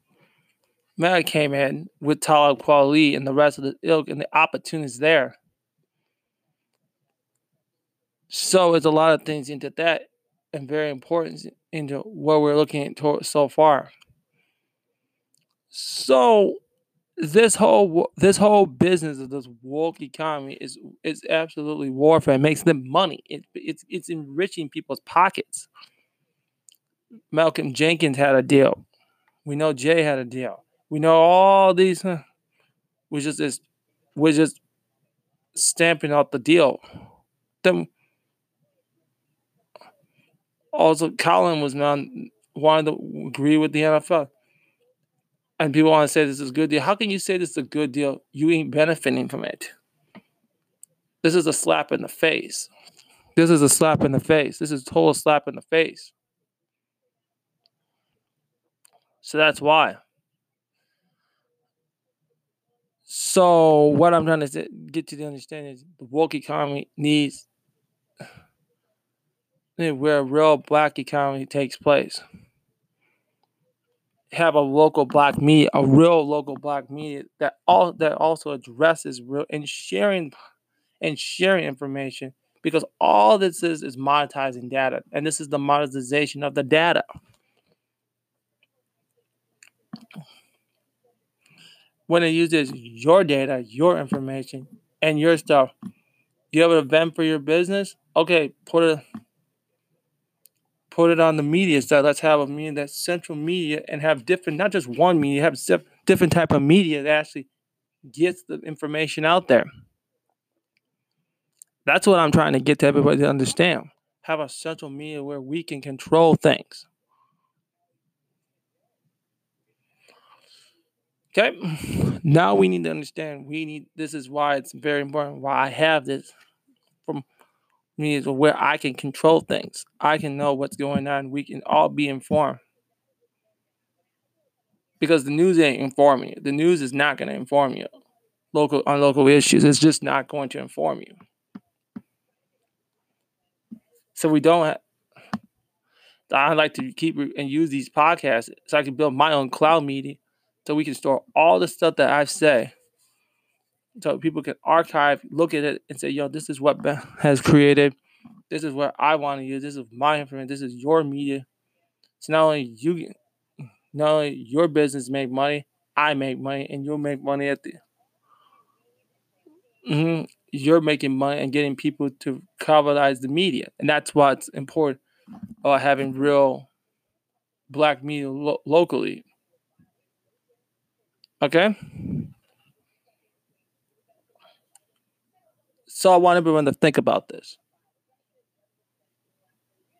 Matter came in with Talib Kweli and the rest of the ilk and the opportunities there. So it's a lot of things into that and very important into what we're looking at so far. So this whole this whole business of this woke economy is is absolutely warfare. It makes them money. It, it's it's enriching people's pockets. Malcolm Jenkins had a deal. We know Jay had a deal. We know all these. Huh, we just is we're just stamping out the deal. Then also Colin was not wanted to agree with the NFL and people want to say this is a good deal. How can you say this is a good deal? You ain't benefiting from it. This is a slap in the face. This is a slap in the face. This is a total slap in the face. So that's why. So what I'm trying to get to the understanding is the woke economy needs where a real black economy takes place. Have a local black media, a real local black media that all that also addresses real and sharing and sharing information because all this is is monetizing data and this is the monetization of the data when it uses your data your information and your stuff you have an event for your business okay put it put it on the media side. Let's have a media that's central media and have different, not just one media, have different type of media that actually gets the information out there. That's what I'm trying to get to everybody to understand. Have a central media where we can control things. Okay. Now we need to understand we need this is why it's very important why I have this from means where I can control things. I can know what's going on. We can all be informed. Because the news ain't informing you. The news is not going to inform you local on local issues. It's just not going to inform you. So we don't have, I like to keep and use these podcasts so I can build my own cloud media so we can store all the stuff that I say so people can archive, look at it, and say, "Yo, this is what Ben has created. This is what I want to use. This is my information. This is your media." So not only you, not only your business make money, I make money, and you'll make money at the. Mm-hmm, you're making money and getting people to capitalize the media, and that's what's important about having real black media lo- locally. Okay. So I want everyone to think about this.